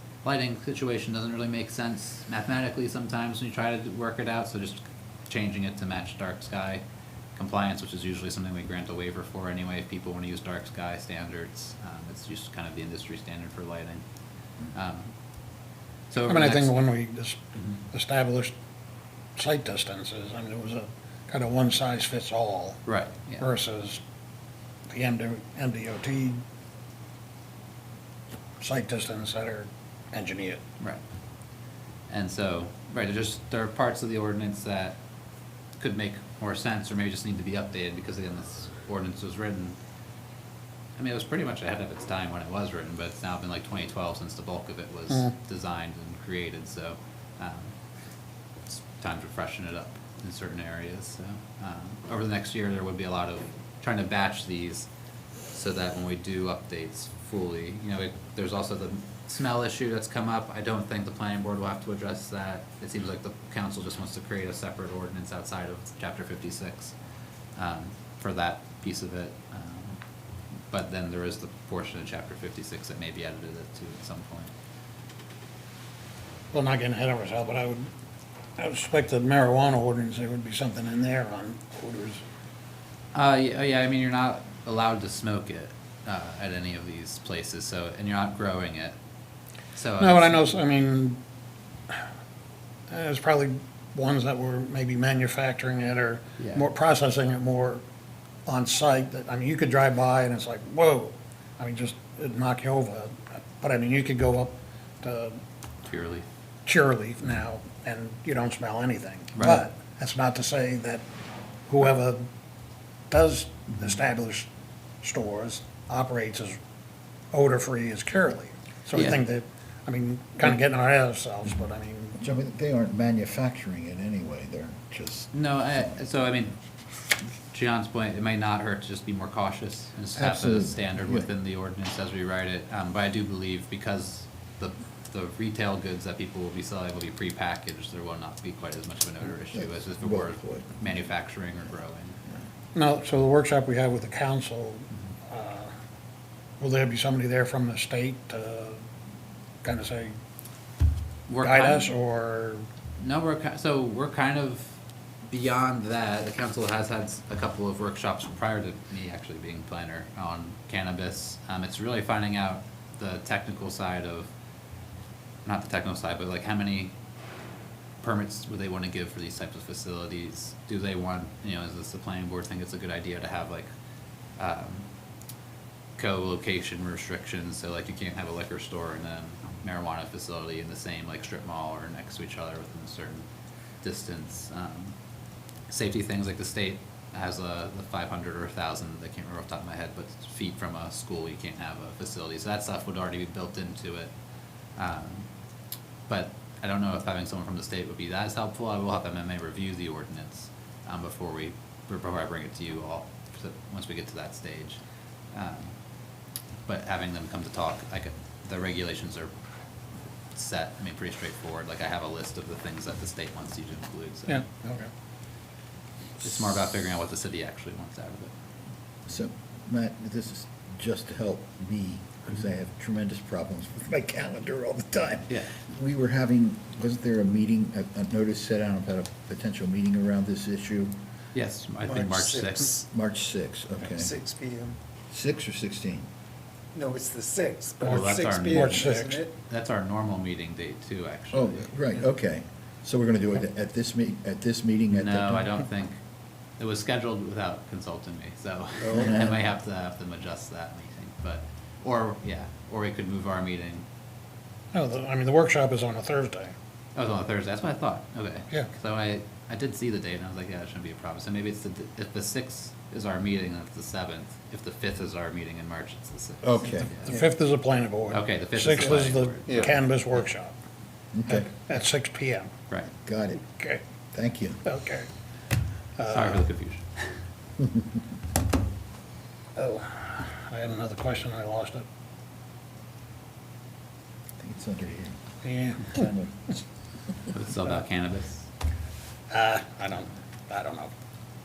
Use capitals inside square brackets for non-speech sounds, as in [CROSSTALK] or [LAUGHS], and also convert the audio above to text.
lighting situation doesn't really make sense mathematically sometimes when you try to work it out, so just changing it to match dark sky compliance, which is usually something we grant a waiver for anyway, if people wanna use dark sky standards, um, it's just kind of the industry standard for lighting. Um, So. I over mean, I the think next- when we just established sight distances, I mean, it was a kind of one size fits all Right, yeah. versus the MD MDOT sight distance that are engineered. Right. And so, right, there just, there are parts of the ordinance that could make more sense, or maybe just need to be updated, because again, this ordinance was written. I mean, it was pretty much ahead of its time when it was written, but it's now been like twenty twelve since the bulk of it was Mhm. designed and created, so, um, it's time to freshen it up in certain areas, so, um, over the next year, there would be a lot of trying to batch these so that when we do updates fully, you know, it, there's also the smell issue that's come up. I don't think the planning board will have to address that. It seems like the council just wants to create a separate ordinance outside of chapter fifty-six, um, for that piece of it. Um, But then there is the portion of chapter fifty-six that may be edited to at some point. Well, not getting ahead of ourselves, but I would, I would expect the marijuana ordinance, there would be something in there on odors. Uh, yeah, yeah, I mean, you're not allowed to smoke it, uh, at any of these places, so, and you're not growing it, so. No, but I it's- know, I mean, there's probably ones that were maybe manufacturing it or Yeah. more, processing it more on-site, that, I mean, you could drive by and it's like, whoa, I mean, just it'd knock you over. But I mean, you could go up to Purely. Curaleaf now and you don't smell anything. Right. But that's not to say that whoever does establish stores operates as odor-free as Curaleaf. So I Yeah. think that, I mean, kind of getting our ahead of ourselves, but I mean, Which, I mean, they aren't manufacturing it anyway, they're just. No, I, so I mean, John's point, it may not hurt to just be more cautious and just have the Absolutely, standard yeah. within the ordinance as we write it. Um, but I do believe because the, the retail goods that people will be selling will be prepackaged, there will not be quite as much of an odor issue as if it were Would. manufacturing or growing. no, so the workshop we have with the council, uh, will there be somebody there from the state to kind of say, We're guide kind- us or? No, we're ki- so we're kind of beyond that. The council has had s- a couple of workshops prior to me actually being planner on cannabis. Um, it's really finding out the technical side of, not the technical side, but like how many permits would they want to give for these types of facilities? Do they want, you know, is this the planning board think it's a good idea to have like, um, co-location restrictions, so like you can't have a liquor store and a marijuana facility in the same like strip mall or next to each other within a certain distance. Um, safety things like the state has a the 500 or 1,000, I can't remember off the top of my head, but feet from a school you can't have a facility. So that stuff would already be built into it. Um, but I don't know if having someone from the state would be as helpful. I will have MMA review the ordinance um, before we before I bring it to you all. So once we get to that stage, um, but having them come to talk, like the regulations are set. I mean, pretty straightforward. Like I have a list of the things that the state wants you to include. So Yeah, okay. it's more about figuring out what the city actually wants out of it. So, Matt, this is just to help me, because I have tremendous problems with my calendar all the time. Yeah. We were having, wasn't there a meeting, a, a notice set out about a potential meeting around this issue? Yes, I think March March sixth. March sixth, okay. Six P M. Six or sixteen? No, it's the sixth, but Well, it's that's six our P M, March isn't 6th. it? That's our normal meeting date too, Oh, actually. right, okay. So we're gonna do it at this meet, at this meeting at the. No, I don't think, it was scheduled without consulting me, so Oh. [LAUGHS] I may have to have them adjust that meeting, but, or, yeah, or we could move our meeting. No, the- I mean, the workshop is on a Thursday. That was Oh, on a Thursday, that's what I thought, okay. Yeah. So I, I did see the date and I was like, yeah, that shouldn't be a problem, so maybe it's the, if the sixth is our meeting, that's the seventh. If the fifth is our meeting in March, it's the sixth. Okay. The fifth is the planning board. Okay, the fifth is the Sixth is planning the board. Yeah. cannabis workshop Okay, at six P M. Right, got it. Okay, Thank you. okay. sorry for the confusion. Oh, I had another question, I lost it. I think it's under here. Yeah. Kind of- It's all about cannabis. Uh, I don't, I don't know.